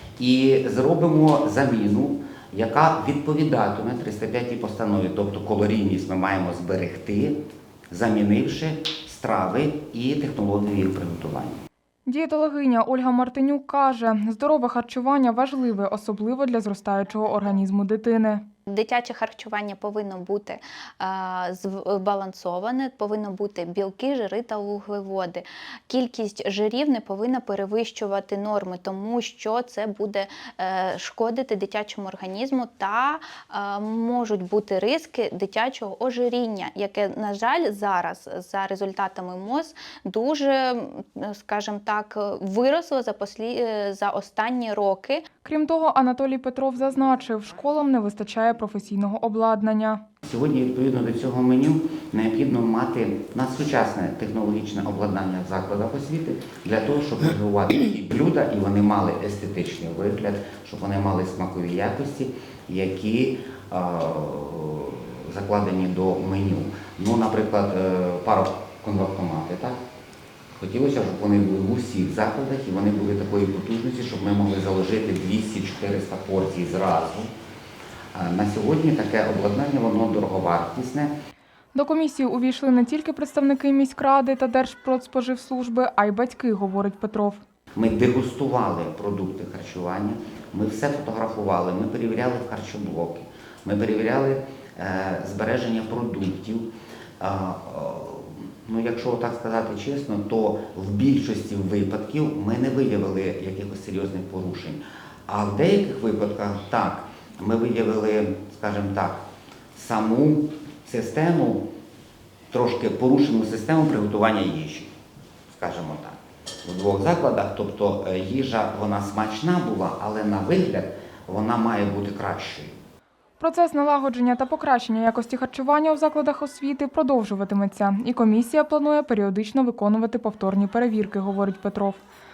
І зробимо заміну, яка відповідатиме 305 постанові, тобто калорійність ми маємо зберегти, замінивши страви і технологію їх приготування. Дієтологиня Ольга Мартинюк каже, здорове харчування важливе, особливо для зростаючого організму дитини. Дитяче харчування повинно бути е, збалансоване, повинно бути білки, жири та вуглеводи. Кількість жирів не повинна перевищувати норми, тому що це буде е, шкодити дитячому організму та е, можуть бути риски дитячого ожиріння, яке, на жаль, зараз за результатами МОЗ дуже, скажімо так, виросло за, послі... за останні роки. Крім того, Анатолій Петров зазначив, школам не вистачає професійного обладнання. Сьогодні, відповідно до цього меню, необхідно мати надсучасне технологічне обладнання в закладах освіти для того, щоб розвивати і блюда, і вони мали естетичний вигляд, щоб вони мали смакові якості, які е, закладені до меню. Ну, наприклад, е, пароконвертомати, так? Хотілося, щоб вони були в усіх закладах і вони були такої потужності, щоб ми могли заложити 200-400 порцій зразу. А На сьогодні таке обладнання воно дороговартісне. До комісії увійшли не тільки представники міськради та Держпродспоживслужби, а й батьки, говорить Петров. Ми дегустували продукти харчування, ми все фотографували, ми перевіряли харчоблоки, ми перевіряли е, збереження продуктів. Е, ну, якщо так сказати чесно, то в більшості випадків ми не виявили якихось серйозних порушень. А в деяких випадках так, ми виявили, скажімо так, саму систему, трошки порушену систему приготування їжі, скажімо так. У двох закладах, тобто е, їжа вона смачна була, але на вигляд вона має бути кращою. Процес налагодження та покращення якості харчування у закладах освіти продовжуватиметься, і комісія планує періодично виконувати повторні перевірки, говорить Петров.